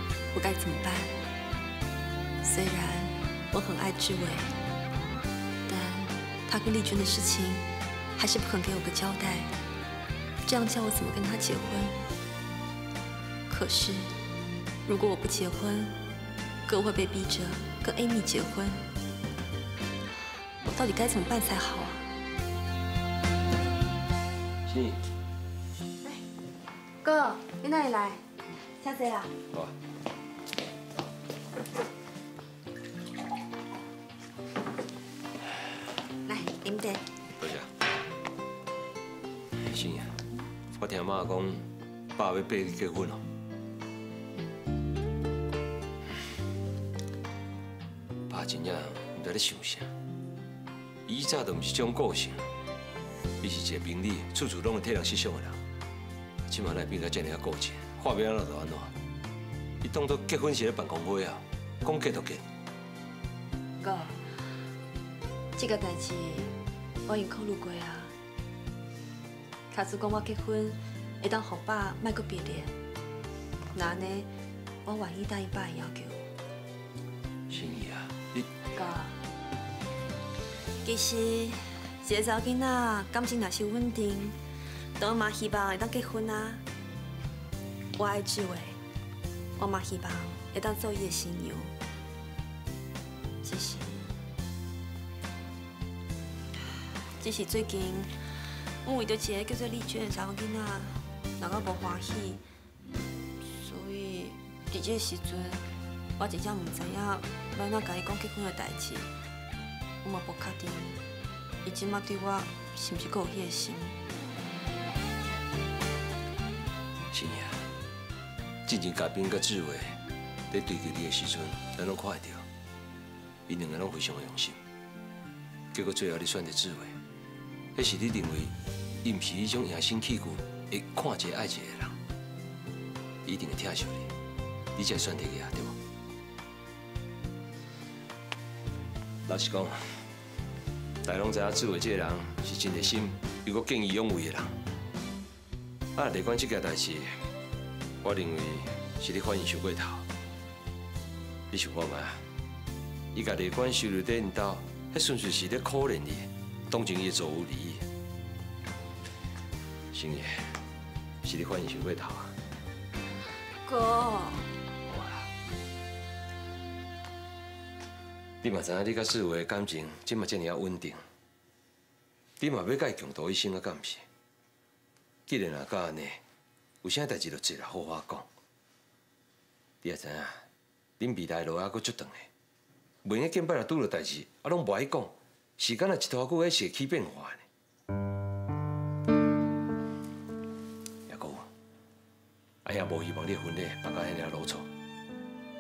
我该怎么办？虽然我很爱志伟，但他跟丽娟的事情还是不肯给我个交代，这样叫我怎么跟他结婚？可是如果我不结婚，哥会被逼着跟 Amy 结婚，我到底该怎么办才好啊？心怡，哥，你哪里来？下谁啊？好啊。来，饮茶。多谢。心怡，我听妈讲，爸要逼你结婚哦。爸真正唔知咧想啥，以早都唔是这种个性，伊是一个明理，处处拢会替人设想的人。今晚来变到这样个个性，话要安怎就安怎。伊当作结婚是咧办公会啊，讲结就结。哥，这个代志我已经考虑过啊。卡子讲我结婚会当互爸卖个别恋，那呢，我愿意答应爸的要求。心怡啊，你哥，其实一个查某囡仔感情若是稳定，当然嘛希望会当结婚啊。我爱志伟，我嘛希望会当做伊的新娘。只是，只是最近我为着一个叫做丽娟的查某囡仔，让我无欢喜，所以伫这个时阵，我真正唔知影要安怎甲伊讲结婚的代志，我嘛无确定，伊即马对我是毋是阁有迄个心。心怡啊，进前嘉宾甲志伟在追求你的时阵，咱拢看会到，因两个拢非常的用心。结果最后你选择志伟，那是你认为伊毋是迄种野心气骨会看一个爱一个的人，一定会疼惜你，你才选择伊啊，对无？老实讲，大家拢知影志伟这个人是真热心又搁见义勇为的人。啊，立管这件代志，我认为是你反应想过头。你想看吗？伊甲立管收入在因兜，迄纯粹是咧可怜你，当成伊做无利益。星爷，是你反应想过头啊！哥，你嘛知影你甲志伟的感情，即嘛遮尔啊稳定，你嘛要甲伊共度一生啊，敢毋是？既然啊，甲安尼，有啥代志就坐来好好讲。你也知影，恁未来路还阁足长的，袂用见摆若拄着代志，啊，拢无爱讲，时间若一拖久，还是会起变化呢。也讲，阿兄无希望你婚礼办到遐尔啰嗦。